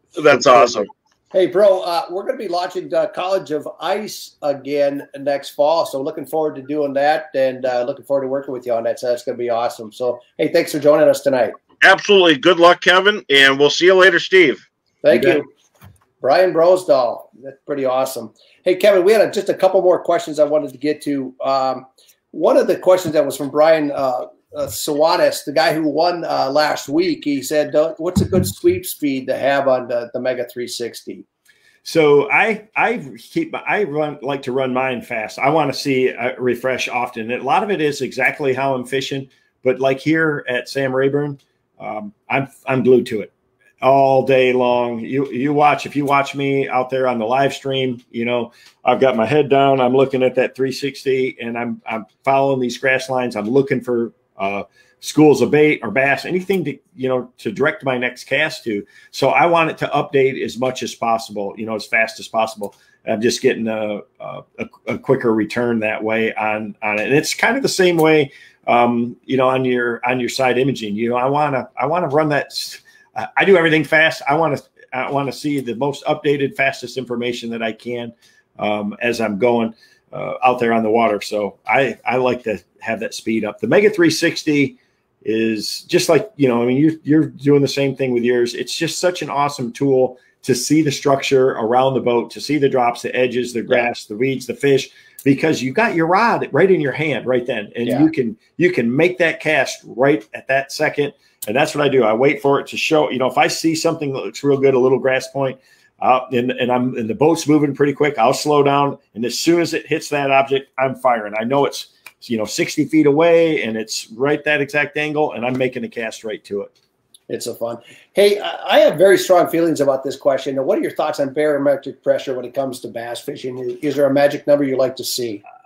That's awesome. Hey, bro, uh, we're going to be launching the College of Ice again next fall. So looking forward to doing that and uh, looking forward to working with you on that. So that's going to be awesome. So, hey, thanks for joining us tonight. Absolutely. Good luck, Kevin. And we'll see you later, Steve. Thank you. you. Brian Brosdahl. That's pretty awesome. Hey, Kevin, we had a, just a couple more questions I wanted to get to. Um, one of the questions that was from Brian uh, uh, the guy who won uh, last week, he said, "What's a good sweep speed to have on the, the Mega 360?" So I I keep I run like to run mine fast. I want to see a refresh often. A lot of it is exactly how I'm fishing, but like here at Sam Rayburn, um, I'm I'm glued to it all day long. You you watch if you watch me out there on the live stream, you know I've got my head down. I'm looking at that 360, and I'm I'm following these grass lines. I'm looking for uh, schools of bait or bass, anything to you know to direct my next cast to. So I want it to update as much as possible, you know, as fast as possible. I'm just getting a, a, a quicker return that way on on it, and it's kind of the same way, um, you know, on your on your side imaging. You know, I want to I want to run that. I do everything fast. I want to I want to see the most updated, fastest information that I can um, as I'm going uh, out there on the water. So I I like to have that speed up. The Mega 360 is just like you know. I mean, you you're doing the same thing with yours. It's just such an awesome tool to see the structure around the boat, to see the drops, the edges, the grass, the weeds, the fish, because you got your rod right in your hand right then, and yeah. you can you can make that cast right at that second. And that's what I do. I wait for it to show. You know, if I see something that looks real good, a little grass point, uh, and, and I'm and the boat's moving pretty quick. I'll slow down, and as soon as it hits that object, I'm firing. I know it's you know 60 feet away, and it's right that exact angle, and I'm making a cast right to it. It's a fun. Hey, I have very strong feelings about this question. What are your thoughts on barometric pressure when it comes to bass fishing? Is there a magic number you like to see?